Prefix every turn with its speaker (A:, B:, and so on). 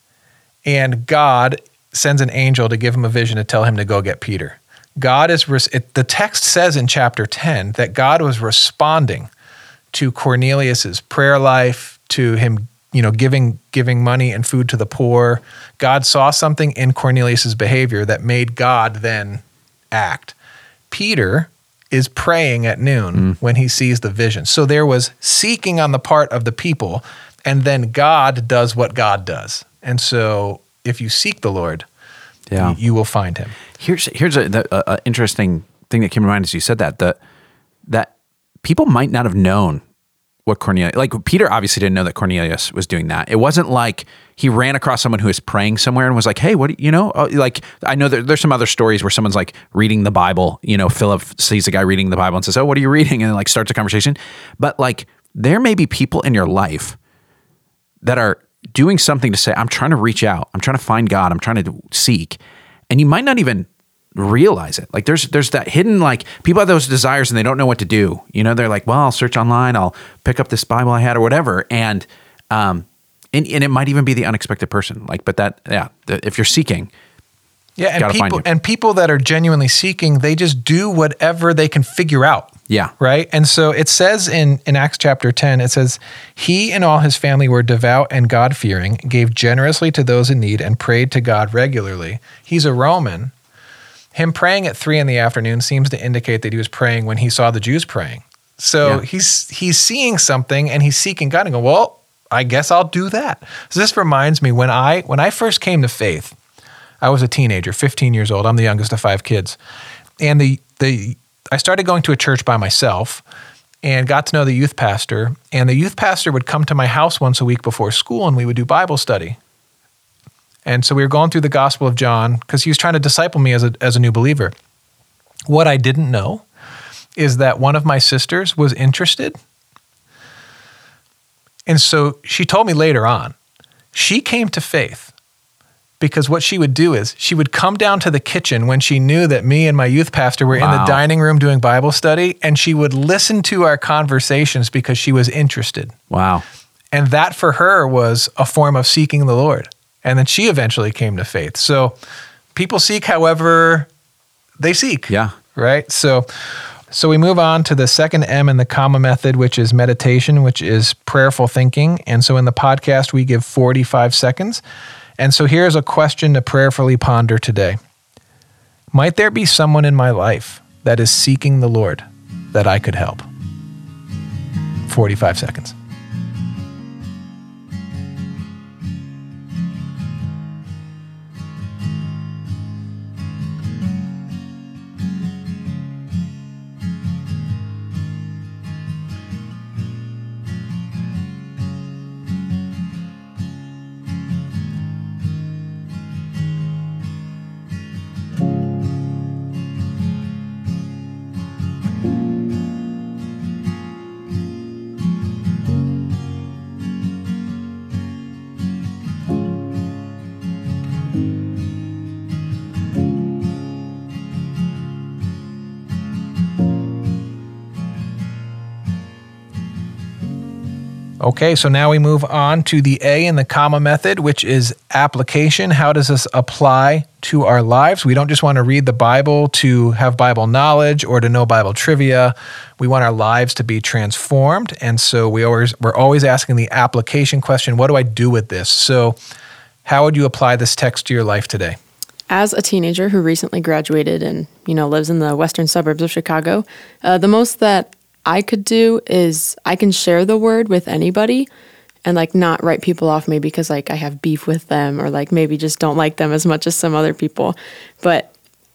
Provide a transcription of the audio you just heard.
A: And God sends an angel to give him a vision to tell him to go get Peter. God is, it, the text says in chapter 10 that God was responding to Cornelius's prayer life, to him, you know, giving, giving money and food to the poor. God saw something in Cornelius's behavior that made God then act. Peter is praying at noon mm. when he sees the vision. So there was seeking on the part of the people, and then God does what God does. And so if you seek the Lord, yeah. you, you will find him.
B: Here's here's a, a, a, interesting thing that came to mind as you said that that that people might not have known what Cornelius like Peter obviously didn't know that Cornelius was doing that. It wasn't like he ran across someone who was praying somewhere and was like, "Hey, what you know?" Oh, like I know that there's some other stories where someone's like reading the Bible. You know, Philip sees a guy reading the Bible and says, "Oh, what are you reading?" and then like starts a conversation. But like there may be people in your life that are doing something to say, I'm trying to reach out, I'm trying to find God, I'm trying to seek. And you might not even realize it. Like there's there's that hidden like people have those desires and they don't know what to do. You know, they're like, well, I'll search online, I'll pick up this Bible I had or whatever. And um and, and it might even be the unexpected person. Like, but that yeah, the, if you're seeking,
A: yeah, and people and people that are genuinely seeking, they just do whatever they can figure out.
B: Yeah.
A: Right. And so it says in, in Acts chapter 10, it says, He and all his family were devout and God fearing, gave generously to those in need, and prayed to God regularly. He's a Roman. Him praying at three in the afternoon seems to indicate that he was praying when he saw the Jews praying. So yeah. he's he's seeing something and he's seeking God and go, Well, I guess I'll do that. So this reminds me when I when I first came to faith, I was a teenager, 15 years old. I'm the youngest of five kids. and the the I started going to a church by myself and got to know the youth pastor. And the youth pastor would come to my house once a week before school, and we would do Bible study. And so we were going through the Gospel of John because he was trying to disciple me as a as a new believer. What I didn't know is that one of my sisters was interested. And so she told me later on, she came to faith because what she would do is she would come down to the kitchen when she knew that me and my youth pastor were in the dining room doing Bible study, and she would listen to our conversations because she was interested.
B: Wow.
A: And that for her was a form of seeking the Lord. And then she eventually came to faith. So people seek however they seek.
B: Yeah.
A: Right? So so we move on to the second M in the comma method, which is meditation, which is prayerful thinking. And so in the podcast we give 45 seconds. And so here's a question to prayerfully ponder today. Might there be someone in my life that is seeking the Lord that I could help? 45 seconds. Okay, so now we move on to the A in the comma method, which is application. How does this apply to our lives? We don't just want to read the Bible to have Bible knowledge or to know Bible trivia. We want our lives to be transformed, and so we always we're always asking the application question, what do I do with this? So, how would you apply this text to your life today?
C: as a teenager who recently graduated and you know lives in the western suburbs of chicago uh, the most that i could do is i can share the word with anybody and like not write people off maybe because like i have beef with them or like maybe just don't like them as much as some other people but